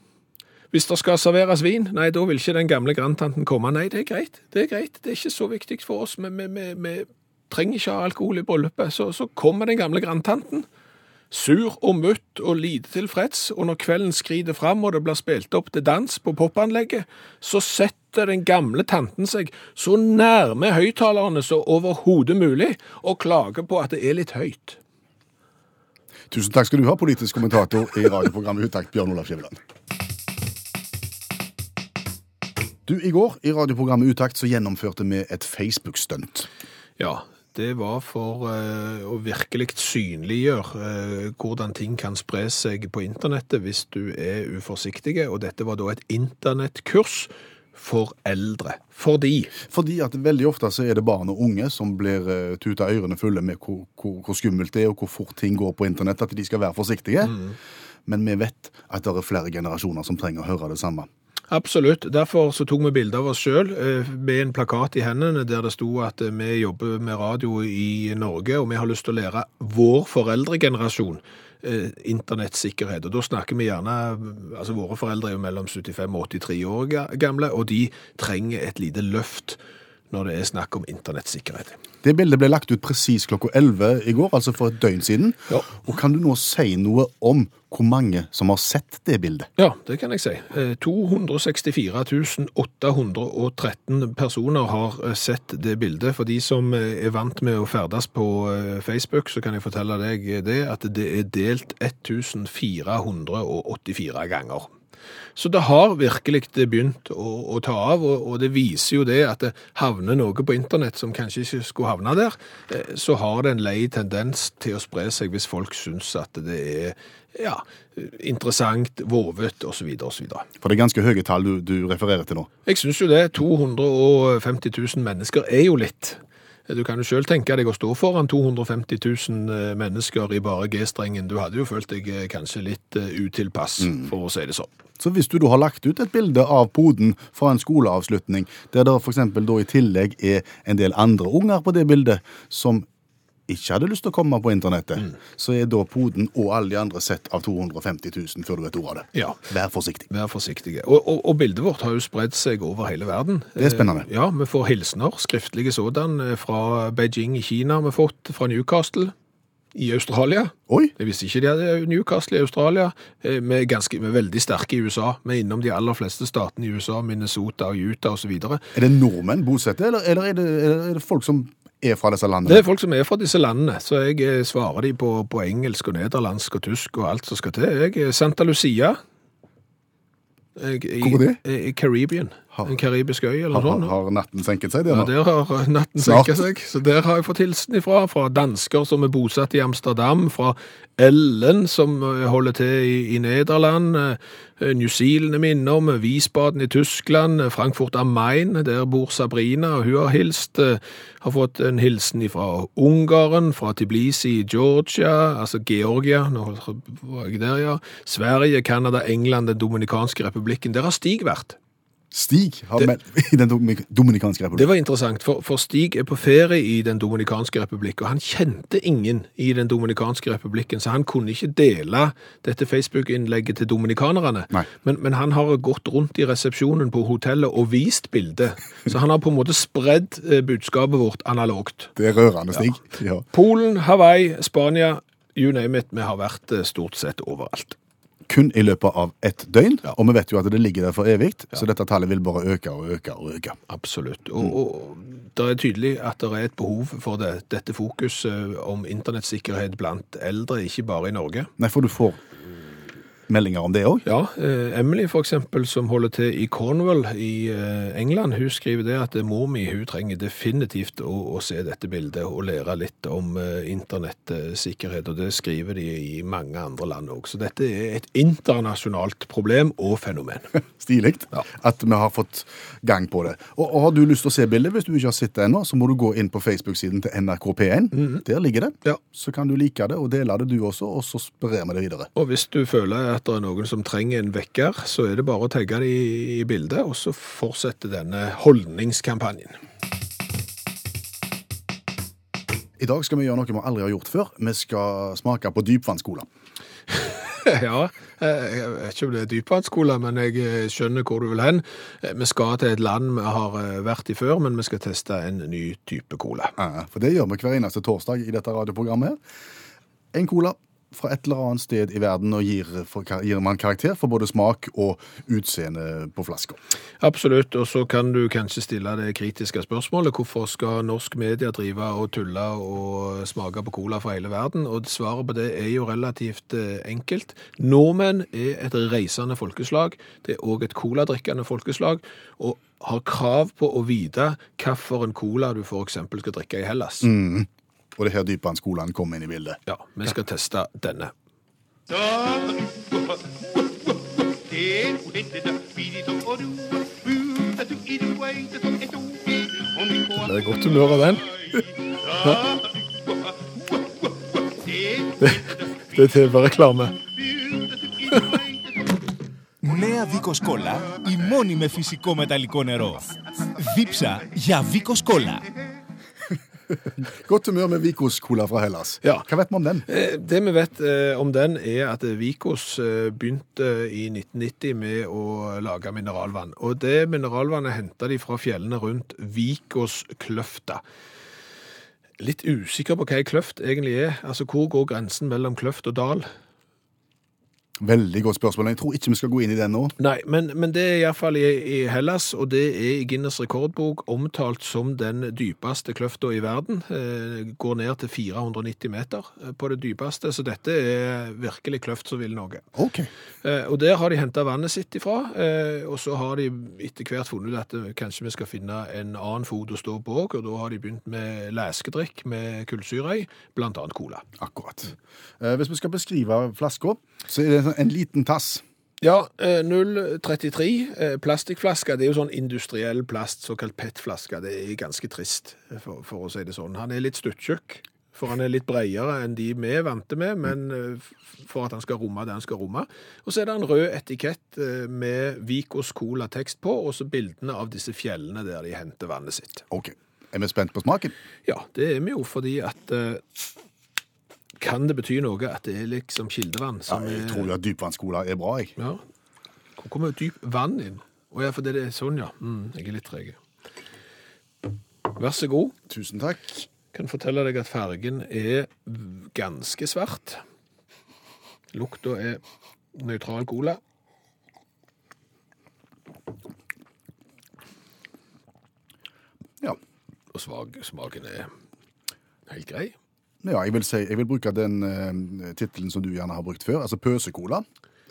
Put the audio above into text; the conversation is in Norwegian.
Hvis det skal serveres vin, nei, da vil ikke den gamle grandtanten komme. Nei, det er greit, det er greit, det er ikke så viktig for oss, men vi- vi vi trenger ikke ha alkohol i bryllupet. Så, så kommer den gamle grandtanten. Sur og mutt og lite tilfreds, og når kvelden skrider fram og det blir spilt opp til dans på popanlegget, så setter den gamle tanten seg så nærme høyttalerne som overhodet mulig, og klager på at det er litt høyt. Tusen takk skal du ha, politisk kommentator i radioprogrammet Utakt, Bjørn Olav Skjæveland. Du, I går i radioprogrammet Utakt så gjennomførte vi et Facebook-stunt. Ja, Det var for eh, å virkelig synliggjøre eh, hvordan ting kan spre seg på internettet hvis du er uforsiktig. Og dette var da et internettkurs for eldre. Fordi Fordi at veldig ofte så er det barn og unge som blir eh, tuta ørene fulle med hvor, hvor, hvor skummelt det er, og hvor fort ting går på internett, at de skal være forsiktige. Men vi vet at det er flere generasjoner som trenger å høre det samme. Absolutt. Derfor så tok vi bilde av oss sjøl med en plakat i hendene der det sto at eh, vi jobber med radio i Norge, og vi har lyst til å lære vår foreldregenerasjon eh, internettsikkerhet. Og da snakker vi gjerne Altså, våre foreldre er jo mellom 75 og 83 år ga- gamle, og de trenger et lite løft når det er snakk om internettsikkerhet. Det bildet ble lagt ut presis klokka 11 i går, altså for et døgn siden. Ja. Og kan du nå si noe om hvor mange som har sett det bildet? Ja, det kan jeg si. Eh, 264 813 personer har eh, sett det bildet. For de som eh, er vant med å ferdes på eh, Facebook, så kan jeg fortelle deg eh, det, at det er delt 1484 ganger. Så det har virkelig det begynt å, å ta av, og, og det viser jo det at det havner noe på internett som kanskje ikke skulle havne der, eh, så har det en lei tendens til å spre seg hvis folk syns at det er ja, interessant, vovet osv. osv. For det er ganske høye tall du, du refererer til nå. Jeg syns jo det. 250 000 mennesker er jo litt. Du kan jo sjøl tenke deg å stå foran 250 000 eh, mennesker i bare G-strengen. Du hadde jo følt deg eh, kanskje litt eh, utilpass, for å si det sånn. Så hvis du da har lagt ut et bilde av poden fra en skoleavslutning, der det f.eks. da i tillegg er en del andre unger på det bildet som ikke hadde lyst til å komme på internettet, Mm. så er da poden og alle de andre sett av 250 000 før du vet ordet av det. Ja. Vær forsiktig. Vær forsiktige. Og, og, og bildet vårt har jo spredt seg over hele verden. Det er spennende. Eh, Ja, vi får hilsener, skriftlige sådan, eh, fra Beijing i Kina har vi fått, fra Newcastle i Australia. Oi! Jeg visste ikke de hadde Newcastle i Australia. Eh, Vi er, ganske, vi er veldig sterke i USA. Vi er innom de aller fleste statene i USA, Minnesota og Utah osv. Er det nordmenn bosatte, eller, eller er, det, er det folk som er fra disse landene? Det er folk som er fra disse landene, så jeg eh, svarer de på, på engelsk og nederlandsk og tysk og alt som skal til. Jeg er Santa Lucia. Jeg, i, Hvor er det? I Caribbean. Har- en karibisk øy eller Har, noe sånt. har, har natten senket seg, det sånn. Ja, nå? der har natten Snart. senket seg. Så der har jeg fått hilsen ifra. Fra dansker som er bosatt i Amsterdam, fra Ellen som eh, holder til i, i Nederland, eh, New Zealand er vi innom, eh, Wiesbaden i Tyskland, eh, Frankfurt am Main, der bor Sabrina, og hun har hilst. eh, Har fått en hilsen fra Ungarn, fra Tbilisi i Georgia, altså Georgia, nå var jeg der, ja. Sverige, Canada, England, Den dominikanske republikken. Der har Stig vært. Stig har meldt i Den Dominik- dominikanske Det republikk. var interessant, for, for Stig er på ferie i Den dominikanske republikk, og han kjente ingen i Den dominikanske republikken, så han kunne ikke dele dette Facebook-innlegget til dominikanerne. Nei. Men, men han har gått rundt i resepsjonen på hotellet og vist bildet, så han har på en måte spredd eh, budskapet vårt analogt. Det er rørende, Stig. Ja. Polen, Hawaii, Spania, you name it, vi har vært eh, stort sett overalt. Kun i løpet av ett døgn, og vi vet jo at det ligger der for evig, så dette tallet vil bare øke og øke og øke. Absolutt. Og, og det er tydelig at det er et behov for det, dette fokuset eh, om internettsikkerhet blant eldre, ikke bare i Norge. Nei, for du får mm, meldinger om det òg. Ja, eh, Emily for eksempel, som holder til i Cornwall i eh, England, hun skriver det at eh, mor mi hun trenger definitivt å, å se dette bildet og lære litt om eh, internettsikkerhet, og det skriver de i mange andre land òg. Så dette er et internasjonalt problem og fenomen. Stilig. At vi har fått gang på det. Og, og har du lyst til å se bildet, hvis du ikke har sett det ennå, så må du gå inn på Facebook-siden til NRK P1. Mm. Der ligger det. Ja. Så kan du like det og dele det, du også, og så sprer vi det videre. Og hvis du føler at det er noen som trenger en vekker, så er det bare å tagge det i, i bildet, og så fortsetter denne holdningskampanjen. I dag skal vi gjøre noe vi aldri har gjort før. Vi skal smake på dypvannscola. Ja, eh, jeg vet ikke om det er dypvannsskole, men jeg eh, skjønner hvor du vil hen. Eh, Vi skal til et land vi har eh, vært i før, men vi skal teste en ny type cola. Ja, For det gjør vi hver eneste torsdag i dette radioprogrammet. her. En cola fra et eller annet sted i verden og gir, for, gir man karakter for både smak og utseende på flasker. Absolutt, og så kan du kanskje stille det kritiske spørsmålet. Hvorfor skal norsk media drive og tulle og smake på cola fra hele verden? Og svaret på det er jo relativt eh, enkelt. Nordmenn er et reisende folkeslag. Det er òg et coladrikkende folkeslag. og har krav på å vite hvilken cola du f.eks. skal drikke i Hellas. Og det er her dypvannskolaen kommer inn i bildet. Ja, Vi skal teste denne. Det er godt humør av den. Det er TV-reklame. Νέα Βίκος Κόλλα, η μόνη με φυσικό μεταλλικό νερό. Δίψα για Βίκος Κόλλα. Godt humør med Vikos cola fra Hellas. Ja. Hva vet vi om den? Eh, Det vi vet eh, om den, er at eh, Vikos eh, begynte i 1990 med å lage mineralvann. Og det mineralvannet henta de fra fjellene rundt Vikoskløfta. Litt usikker på hva ei kløft egentlig er. Altså, Hvor går grensen mellom kløft og dal? Veldig godt spørsmål. Jeg tror ikke vi skal gå inn i den nå. Nei, men, men det er iallfall i, i Hellas, og det er i Guinness rekordbok omtalt som den dypeste kløfta i verden. Eh, går ned til 490 meter eh, på det dypeste, så dette er virkelig kløft som vil noe. Ok. Eh, Og der har de henta vannet sitt ifra, eh, og så har de etter hvert funnet ut at eh, kanskje vi skal finne en annen fot å stå på òg, og da har de begynt med leskedrikk med kullsyre i, blant annet cola. Akkurat. Eh, Hvis vi skal beskrive flaska, så er det en sånn- en liten tass. Ja, eh, 033, eh, plastikkflaske, det er jo sånn industriell plast, såkalt PET-flaske, det er ganske trist, eh, for, for å si det sånn. Han er litt stuttjukk, for han er litt bredere enn de vi er vante med, men eh, f- for at han skal romme det han skal romme. Og så er det en rød etikett eh, med Vikos Cola-tekst på, og så bildene av disse fjellene der de henter vannet sitt. Ok. Er vi spent på smaken? Ja, det er vi jo fordi at... eh, Kan det bety noe at det er liksom kildevann? Ja, eh, som jeg er- tror jo at dypvannscola er bra, jeg. Ja. Hvor kommer dyp vann inn? Å ja, for det er sånn, ja. Mm, jeg er litt treg. Vær så god. Tusen takk. Kan fortelle deg at fargen er v- ganske svart. Lukta er nøytral cola. Ja. Og svag, smaken er helt grei. Ja, jeg vil, si, jeg vil bruke den uh, tittelen som du gjerne har brukt før, altså pøsekola.